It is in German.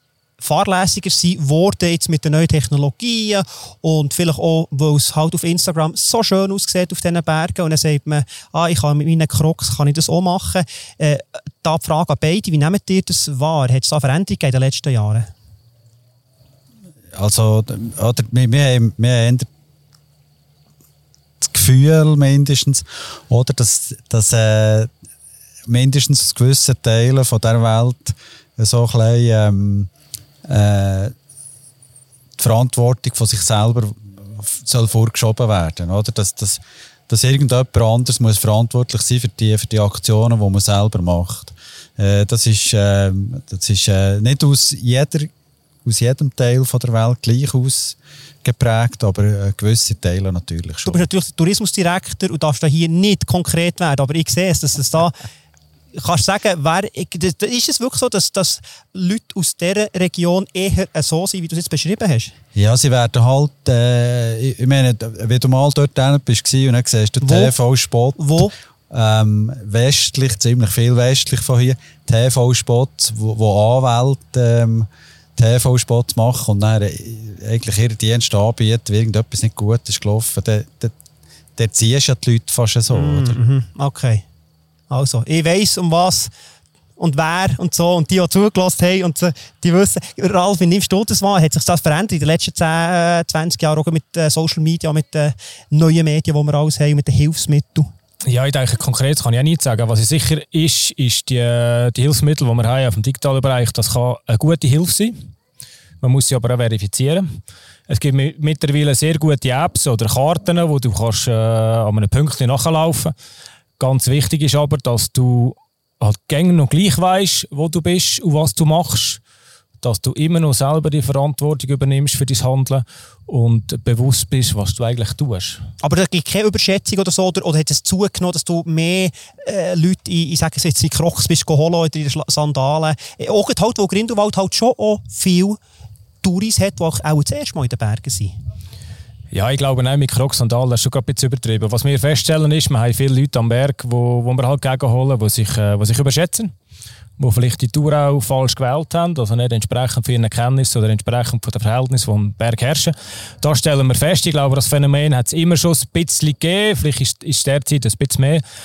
fahrlässiger sind worden jetzt mit den neuen Technologien und vielleicht auch, weil es halt auf Instagram so schön aussieht auf diesen Bergen und dann sagt man, ah, ich kann mit meinen Crocs kann ich das auch machen. Äh, da die Frage an beide, wie nehmt ihr das wahr? Hat es da Veränderungen in den letzten Jahren? Also, oder, wir, wir, wir haben das Gefühl mindestens, oder, dass, dass äh, mindestens gewisse Teile von der Welt so ein bisschen, ähm, äh, die Verantwortung von sich selber soll vorgeschoben werden. Oder? Dass, dass, dass irgendjemand anderes muss verantwortlich sein für die, für die Aktionen, die man selber macht. Äh, das ist, äh, das ist äh, nicht aus, jeder, aus jedem Teil von der Welt gleich ausgeprägt, aber äh, gewisse Teile natürlich schon. Du bist natürlich Tourismusdirektor und darfst da hier nicht konkret werden, aber ich sehe es, dass es da kannst du sagen, wer, ist es wirklich so, dass, dass Leute aus dieser Region eher so sind, wie du es jetzt beschrieben hast? Ja, sie werden halt, äh, ich meine, wenn du mal dort bist und dann siehst du TV-Spot. Wo? Ähm, westlich, ziemlich viel westlich von hier, TV-Spots, wo, wo Anwälte ähm, TV-Spots machen und dann äh, eigentlich ihre Dienste anbieten, wie irgendetwas nicht gut ist gelaufen, dann, dann, dann ziehst du die Leute fast so. Mm? Mhm, okay. Also, ich weiss, um was und wer und so. Und die, die zugelassen haben und die wissen, Ralf, wie nimmst du das wahr? Hat sich das verändert in den letzten 10, 20 Jahren, auch mit äh, Social Media, mit den neuen Medien, die wir alles haben, mit den Hilfsmitteln? Ja, ich denke, konkret kann ich auch nicht sagen. Was sicher ist, ist die, die Hilfsmittel, die wir haben auf dem digitalen Bereich, das kann eine gute Hilfe sein Man muss sie aber auch verifizieren. Es gibt mittlerweile sehr gute Apps oder Karten, wo du kannst, äh, an einem Pünktchen nachlaufen Ganz wichtig ist aber, dass du halt gängig noch gleich weißt, wo du bist und was du machst dass du immer noch selber die Verantwortung übernimmst für dein Handeln und bewusst bist, was du eigentlich tust. Aber da gibt keine Überschätzung oder so, oder, oder hat es zugenommen, dass du mehr äh, Leute, in, ich sage es jetzt, in Crocs bist geholt oder in Sandalen? Äh, auch halt, wo Grindelwald halt schon auch viel Touris hat, die auch das erste Mal in den Bergen sind. Ja, ich glaube, nein, mit Crocs Sandalen ist schon gerade ein bisschen übertrieben. Was wir feststellen ist, wir haben viele Leute am Berg, wo, wo wir halt gegenholen, die sich, äh, sich überschätzen die vielleicht die Tour auch falsch gewählt haben, also nicht entsprechend für ihren Kenntnissen oder entsprechend von den Verhältnissen, die am Berg herrschen. Da stellen wir fest, ich glaube, das Phänomen hat es immer schon ein bisschen gegeben, vielleicht ist, ist derzeit ein bisschen mehr.